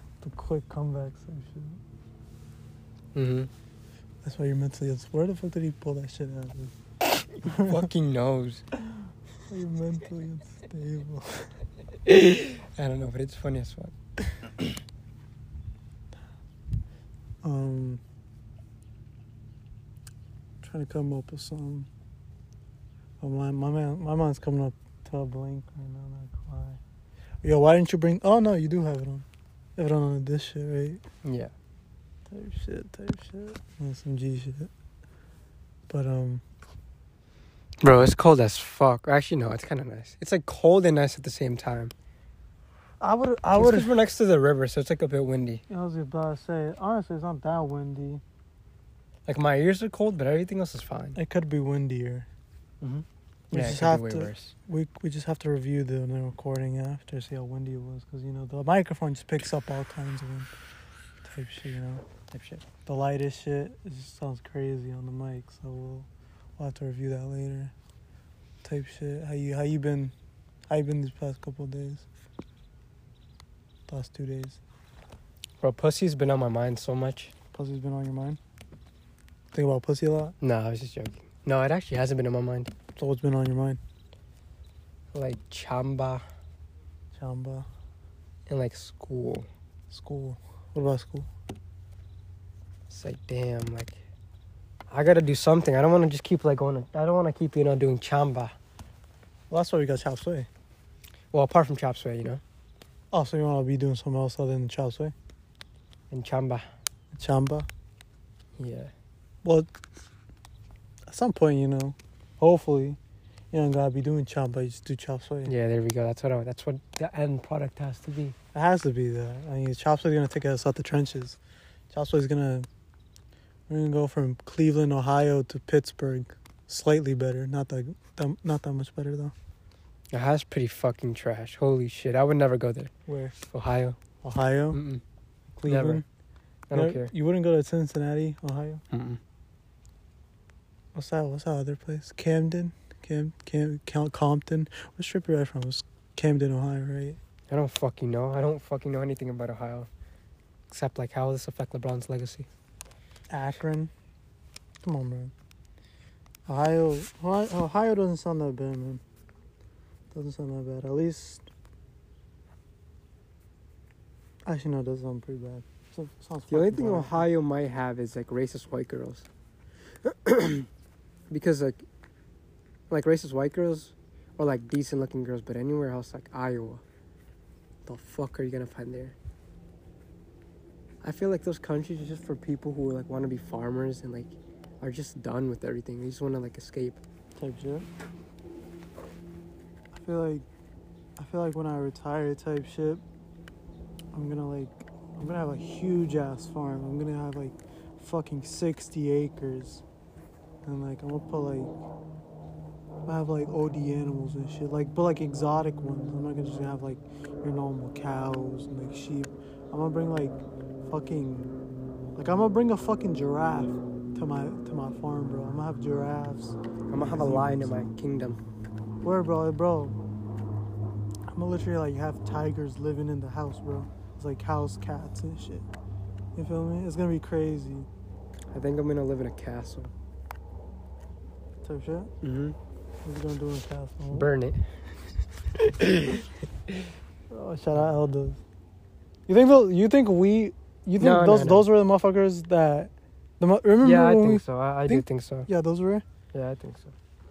the quick comebacks and shit. Mm-hmm. That's why you're mentally ill. Where the fuck did he pull that shit out of? Fucking nose. You're mentally unstable. I don't know, but it's funny as fuck. Um, trying to come up with some. Oh, my my man, my mind's coming up to a blank right now. Not gonna lie. Yo, why didn't you bring? Oh no, you do have it on. You have it on this shit, right? Yeah. Type shit, type shit. Yeah, some G shit. But um, Bro, it's cold as fuck. Actually, no, it's kind of nice. It's like cold and nice at the same time. I would I It's would. 'cause we're next to the river, so it's like a bit windy. I was about to say. Honestly, it's not that windy. Like my ears are cold, but everything else is fine. It could be windier. Mm-hmm. Mhm. We yeah, it just could be have way to. worse. We we just have to review the, the recording after, see how windy it was, because you know the microphone just picks up all kinds of wind type shit. You know, Type shit. the lightest shit it just sounds crazy on the mic. So we'll, we'll I'll have to review that later. Type shit. How you how you been? How you been these past couple of days? Last two days. Bro, pussy's been on my mind so much. Pussy's been on your mind. Think about pussy a lot. Nah, I was just joking. No, it actually hasn't been on my mind. So what's been on your mind? Like chamba Chamba, and like school. school. What about school? It's like damn, like I gotta do something. I don't wanna just keep like going I don't wanna keep, you know, doing chamba. Well, that's why we got chop suey. Well apart from chop suey, you know. Oh, so you want to be doing something else other than chop suey? And chamba. Chamba. Yeah. Well, at some point, you know, hopefully, you don't gotta be doing chamba. You just do chop suey. Yeah, there we go. That's what I, that's what the end product has to be. It has to be that. I mean, Chop Suey's gonna take us out the trenches. Chop Suey's gonna we're gonna go from Cleveland, Ohio, to Pittsburgh, slightly better. Not that, that not that much better though. Now, that's pretty fucking trash. Holy shit. I would never go there. Where Ohio. Ohio, Mm-mm. Cleveland. I don't No, care. You wouldn't go to Cincinnati, Ohio. Mm-mm. What's that? What's that other place? Camden, Cam, Cam, Cal- Compton. What strip are you at from? It was Camden, Ohio, right? I don't fucking know. I don't fucking know anything about Ohio. Except like how will this affect LeBron's legacy? Akron. Come on, man. Ohio, Ohio Ohio doesn't sound that bad, man. Doesn't sound that bad. At least, actually, no, it does sound pretty bad. So, sounds The only fucking thing bad. Ohio might have is like racist white girls. because like like racist white girls or like decent looking girls, but anywhere else like Iowa. The fuck are you gonna find there? I feel like those countries are just for people who like wanna be farmers and like are just done with everything. They just wanna like escape. type shit. I feel like, I feel like when I retire, type shit, I'm gonna like, I'm gonna have a huge ass farm. I'm gonna have like, fucking sixty acres, and like I'm gonna put like, I'm gonna have like OD animals and shit, like but like exotic ones. I'm not gonna just gonna have like your normal cows and like sheep. I'm gonna bring like, fucking, like I'm gonna bring a fucking giraffe to my to my farm, bro. I'm gonna have giraffes. I'm gonna have a lion in my kingdom. Where, bro? Like, Bro, I'm gonna literally like have tigers living in the house, bro. It's like house cats and shit. You feel me? It's gonna be crazy I think I'm gonna live in a castle. type shit. Mm-hmm. What you gonna do in Castle? Burn it. oh, shout out Eldos. You think those, You think we? You think No, no, those? no. Those were the motherfuckers that. The mo- remember Yeah, I when we? think so. I, I do think- think so. Yeah, those were. Yeah, I think so.